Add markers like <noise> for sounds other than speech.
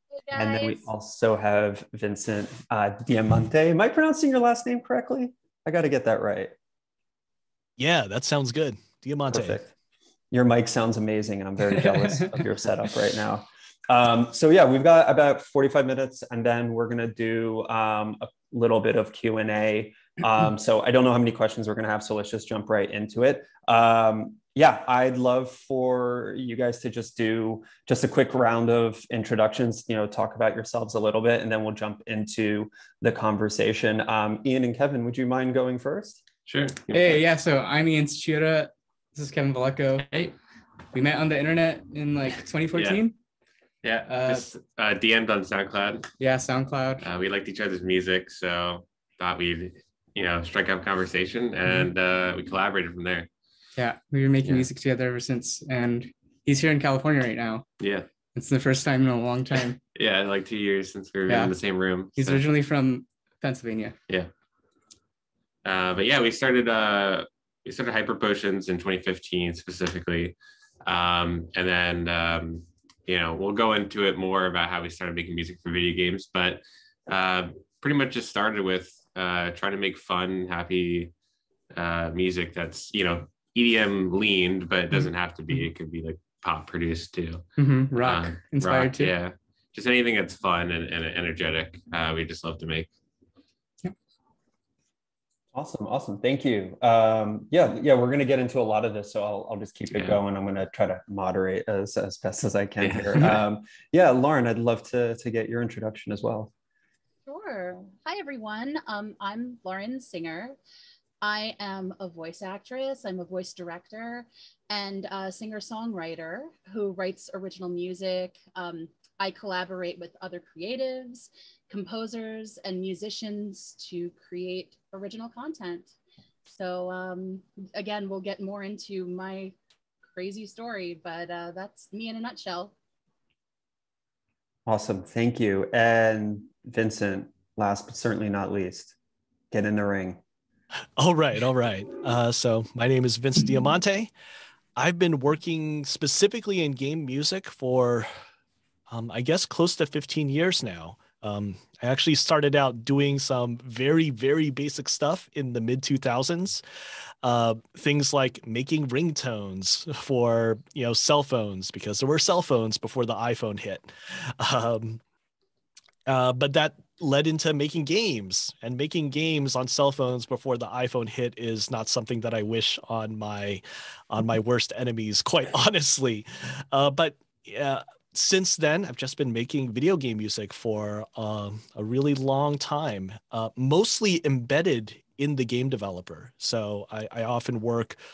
Hey and then we also have Vincent uh, Diamante. Am I pronouncing your last name correctly? I got to get that right. Yeah, that sounds good. Diamante. Perfect. Your mic sounds amazing, and I'm very <laughs> jealous of your setup right now. Um, so yeah, we've got about 45 minutes, and then we're gonna do um, a little bit of Q and A. Um, so I don't know how many questions we're gonna have, so let's just jump right into it. Yeah, I'd love for you guys to just do just a quick round of introductions. You know, talk about yourselves a little bit, and then we'll jump into the conversation. Um, Ian and Kevin, would you mind going first? Sure. Hey, yeah. So I'm Ian Chiura. This is Kevin Valleco. Hey. We met on the internet in like <laughs> 2014. Yeah, uh, just uh, DM'd on SoundCloud. Yeah, SoundCloud. Uh, we liked each other's music, so thought we'd you know strike up conversation, mm-hmm. and uh, we collaborated from there. Yeah, we've been making yeah. music together ever since, and he's here in California right now. Yeah, it's the first time in a long time. <laughs> yeah, like two years since we were yeah. in the same room. He's so. originally from Pennsylvania. Yeah. Uh, but yeah, we started uh, we started HyperPotions in 2015 specifically, um, and then um, you know, we'll go into it more about how we started making music for video games, but uh, pretty much just started with uh, trying to make fun, happy uh, music that's, you know, EDM leaned, but it doesn't have to be. Mm-hmm. It could be like pop produced too. Mm-hmm. Rock uh, inspired rock, too. Yeah. Just anything that's fun and, and energetic. Uh, we just love to make. Awesome, awesome. Thank you. Um, yeah, yeah, we're going to get into a lot of this, so I'll, I'll just keep it yeah. going. I'm going to try to moderate as, as best as I can yeah. here. <laughs> Um, yeah, Lauren, I'd love to, to get your introduction as well. Sure. Hi, everyone. Um, I'm Lauren Synger. I am a voice actress, I'm a voice director, and a singer songwriter who writes original music. Um, I collaborate with other creatives composers and musicians to create original content. So um, again, we'll get more into my crazy story, but uh, that's me in a nutshell. Awesome, thank you. And Vincent, last but certainly not least, get in the ring. All right, all right. Uh, so my name is Vince Diamante. I've been working specifically in game music for, um, I guess, close to 15 years now. Um, I actually started out doing some very, very basic stuff in the mid 2000s. Uh, things like making ringtones for you know cell phones because there were cell phones before the iPhone hit. <laughs> Um, uh, but that led into making games and making games on cell phones before the iPhone hit is not something that I wish on my on my worst enemies, quite <laughs> honestly. Uh, but yeah, since then, I've just been making video game music for um, a really long time, uh, mostly embedded in the game developer. So I, I often work